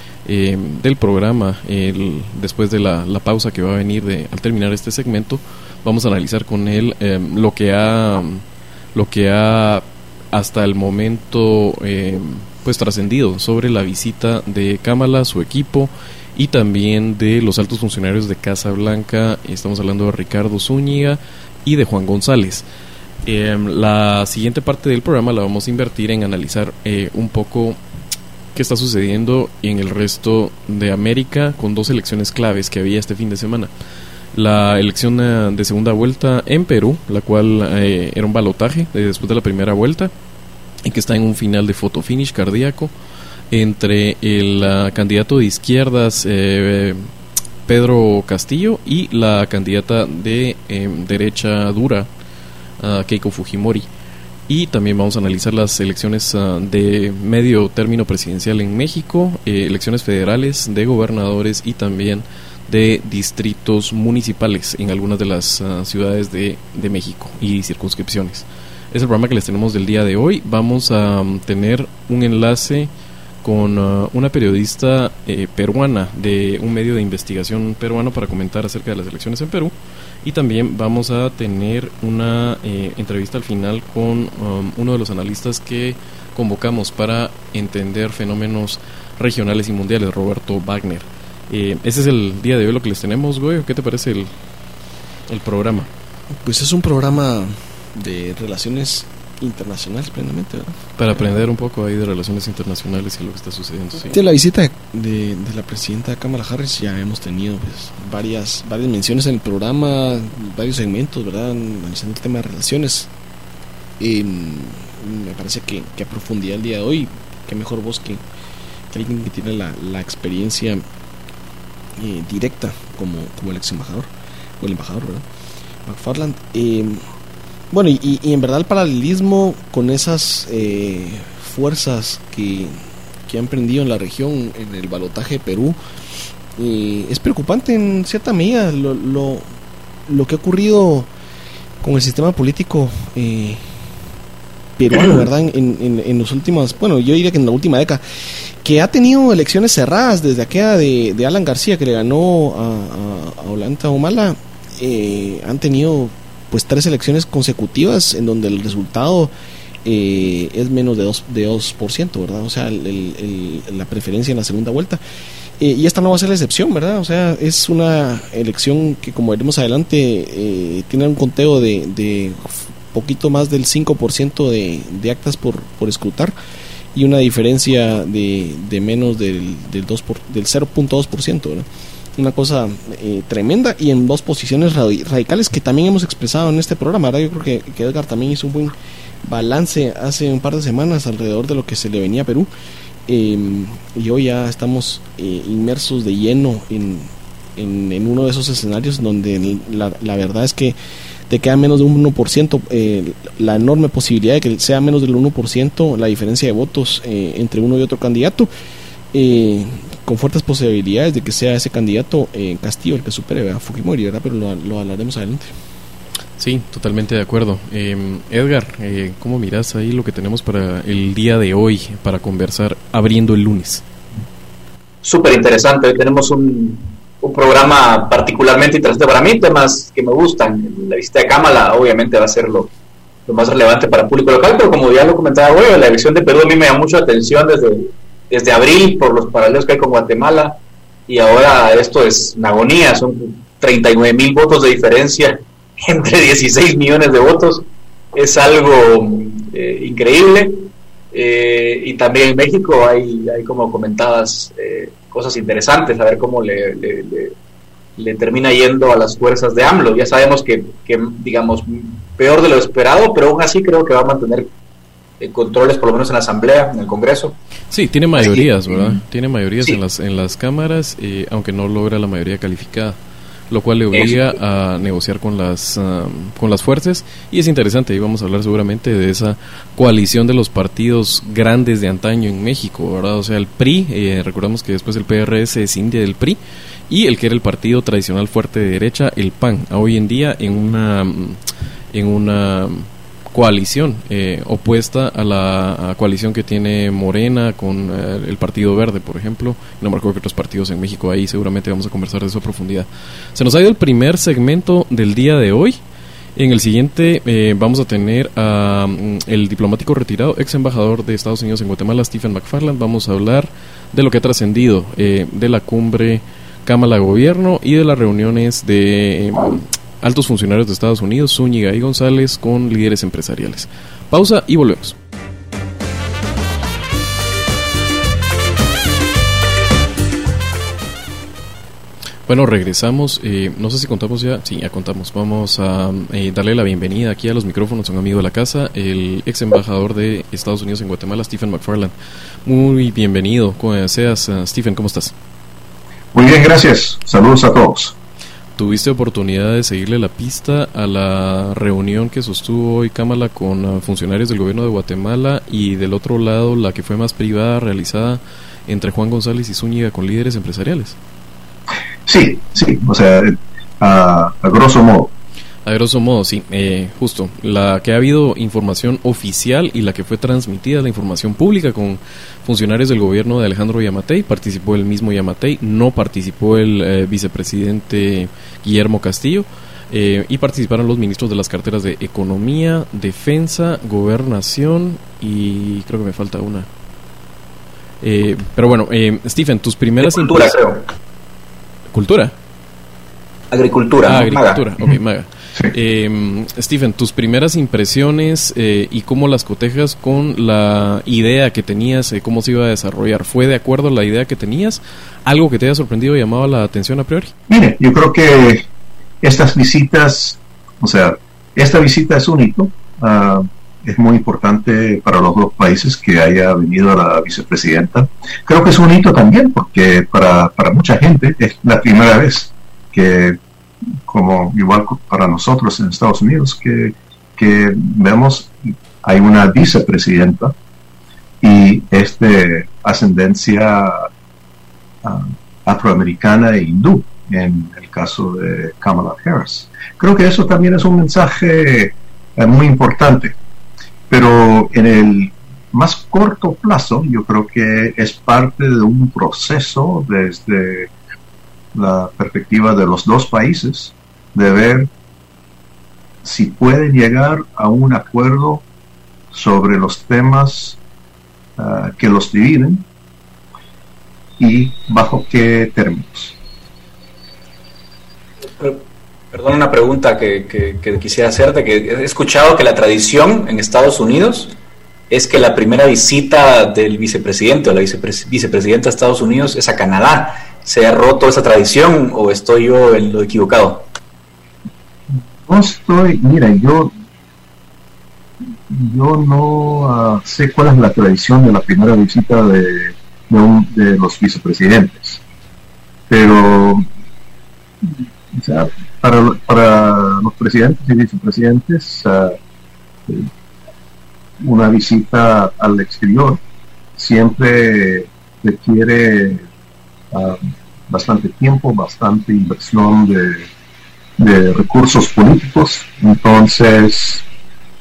eh, del programa, el, después de la, la, pausa que va a venir de, al terminar este segmento, vamos a analizar con él eh, lo que ha lo que ha hasta el momento eh, pues trascendido sobre la visita de Kamala, su equipo y también de los altos funcionarios de Casa Blanca. Estamos hablando de Ricardo Zúñiga y de Juan González. Eh, la siguiente parte del programa la vamos a invertir en analizar eh, un poco qué está sucediendo en el resto de América con dos elecciones claves que había este fin de semana la elección de segunda vuelta en Perú, la cual eh, era un balotaje después de la primera vuelta y que está en un final de photo finish cardíaco entre el uh, candidato de izquierdas eh, Pedro Castillo y la candidata de eh, derecha dura uh, Keiko Fujimori. Y también vamos a analizar las elecciones uh, de medio término presidencial en México, eh, elecciones federales de gobernadores y también de distritos municipales en algunas de las uh, ciudades de, de, México y circunscripciones. Es el programa que les tenemos del día de hoy. Vamos a um, tener un enlace con uh, una periodista eh, peruana de un medio de investigación peruano para comentar acerca de las elecciones en Perú. Y también vamos a tener una eh, entrevista al final con um, uno de los analistas que convocamos para entender fenómenos regionales y mundiales, Roberto Wagner. Eh, ese es el día de hoy lo que les tenemos, güey. ¿Qué te parece el, el programa? Pues es un programa de relaciones internacionales plenamente, ¿verdad? Para aprender un poco ahí de relaciones internacionales y lo que está sucediendo. Sí. De la visita de, la presidenta Kamala Harris ya hemos tenido pues, varias, varias menciones en el programa, varios segmentos, ¿verdad? Analizando el tema de relaciones. Y me parece que, que a profundidad el día de hoy, qué mejor vos que, que alguien que tiene la, la experiencia eh, directa como, como el ex embajador, o el embajador, ¿verdad? McFarland. Eh, bueno, y, y, en verdad el paralelismo con esas eh, fuerzas que, que, han prendido en la región, en el balotaje de Perú, eh, es preocupante en cierta medida lo, lo, lo, que ha ocurrido con el sistema político eh, peruano, ¿verdad? En, en, en, los últimos, bueno, yo diría que en la última década, que ha tenido elecciones cerradas desde aquella de, de Alan García que le ganó a, a, a Olanta Humala, eh, han tenido pues tres elecciones consecutivas en donde el resultado eh, es menos de 2%, de 2%, ¿verdad? O sea, el- el- la preferencia en la segunda vuelta. Eh, y esta no va a ser la excepción, ¿verdad? O sea, es una elección que, como veremos adelante, eh, tiene un conteo de, de poquito más del 5% de, de actas por, por escrutar y una diferencia de, de menos del, del, 2 por- del 0.2%, ¿verdad? Una cosa eh, tremenda y en dos posiciones radi- radicales que también hemos expresado en este programa. Yo creo que, Edgar también hizo un buen balance hace un par de semanas alrededor de lo que se le venía a Perú. Eh, y hoy ya estamos eh, inmersos de lleno en, en, en uno de esos escenarios donde la, la verdad es que te queda menos de un 1%, eh, la enorme posibilidad de que sea menos del 1% la diferencia de votos eh, entre uno y otro candidato, eh, con fuertes posibilidades de que sea ese candidato eh, Castillo el que supere a Fujimori, ¿verdad? pero lo, lo hablaremos adelante. Sí, totalmente de acuerdo. Eh, Edgar, eh, ¿cómo miras ahí lo que tenemos para el día de hoy para conversar abriendo el lunes? Súper interesante. Hoy tenemos un, un programa particularmente interesante para mí, temas que me gustan. La visita de Cámara obviamente va a ser lo, lo más relevante para el público local, pero como ya lo comentaba la elección de Perú a mí me llama mucho la atención desde, desde abril por los paralelos que hay con Guatemala y ahora esto es una agonía, son 39 mil votos de diferencia entre 16 millones de votos. Es algo eh, increíble. Eh, y también en México hay, hay como comentabas, eh, cosas interesantes, a ver cómo le, le, le, le, termina yendo a las fuerzas de AMLO. Ya sabemos que, que, digamos, peor de lo esperado, pero aún así creo que va a mantener eh, controles, por lo menos en la Asamblea, en el Congreso. Sí, tiene mayorías, ¿verdad? Tiene mayorías sí. en, las, en las cámaras, aunque no logra la mayoría calificada lo cual le obliga a negociar con las um, con las fuerzas. Y es interesante y vamos a hablar seguramente de esa coalición de los partidos grandes de antaño en México verdad o sea el PRI eh, recordamos que después el PRS es India del PRI y el que era el partido tradicional fuerte de derecha el PAN hoy en día en una en una coalición eh, opuesta a la coalición que tiene Morena con eh, el Partido Verde, por ejemplo. No me acuerdo que otros partidos en México ahí seguramente vamos a conversar de eso a profundidad. Se nos ha ido el primer segmento del día de hoy. En el siguiente eh, vamos a tener a um, el diplomático retirado, ex embajador de Estados Unidos en Guatemala, Stephen McFarland. Vamos a hablar de lo que ha trascendido eh, de la cumbre Cámara Gobierno y de las reuniones de eh, altos funcionarios de Estados Unidos, Zúñiga y González, con líderes empresariales. Pausa y volvemos. Bueno, regresamos. Eh, no sé si contamos ya. Sí, ya contamos. Vamos a eh, darle la bienvenida aquí a los micrófonos a un amigo de la casa, el ex embajador de Estados Unidos en Guatemala, Stephen McFarland. Muy bienvenido. Seas, uh, Stephen, ¿cómo estás? Muy bien, gracias. Saludos a todos. ¿Tuviste oportunidad de seguirle la pista a la reunión que sostuvo hoy Cámara con uh, funcionarios del gobierno de Guatemala y del otro lado la que fue más privada realizada entre Juan González y Zúñiga con líderes empresariales? Sí, sí, o sea, a, a grosso modo. A grosso modo, sí, eh, justo. La que ha habido información oficial y la que fue transmitida, la información pública con funcionarios del gobierno de Alejandro Yamatei, participó el mismo Yamatei, no participó el eh, vicepresidente Guillermo Castillo, eh, y participaron los ministros de las carteras de Economía, Defensa, Gobernación y creo que me falta una. Eh, pero bueno, Stephen, tus primeras Cultura, creo. ¿Cultura? Agricultura. Ah, agricultura, maga. ok, Maga. Sí. Eh, Stephen, tus primeras impresiones eh, y cómo las cotejas con la idea que tenías, eh, cómo se iba a desarrollar, ¿fue de acuerdo a la idea que tenías? ¿Algo que te haya sorprendido y llamaba la atención a priori? Mire, yo creo que estas visitas, o sea, esta visita es único, uh, es muy importante para los dos países que haya venido la vicepresidenta. Creo que es un hito también porque para, para mucha gente es la primera vez que como igual para nosotros en Estados Unidos, que, que vemos hay una vicepresidenta y es de ascendencia uh, afroamericana e hindú, en el caso de Kamala Harris. Creo que eso también es un mensaje uh, muy importante, pero en el más corto plazo yo creo que es parte de un proceso desde la perspectiva de los dos países de ver si pueden llegar a un acuerdo sobre los temas ah, que los dividen y bajo qué términos. Perdón, una pregunta que, que, quisiera hacerte, que he escuchado que la tradición en Estados Unidos es que la primera visita del vicepresidente o la vicepresidenta de Estados Unidos es a Canadá. ¿Se ha roto esa tradición o estoy yo en lo equivocado? No estoy, mira, yo yo no ah, sé cuál es la tradición de la primera visita de, de, los vicepresidentes, pero para, para, los presidentes y vicepresidentes, ah, una visita al exterior siempre requiere ah, bastante tiempo, bastante inversión de, recursos políticos, entonces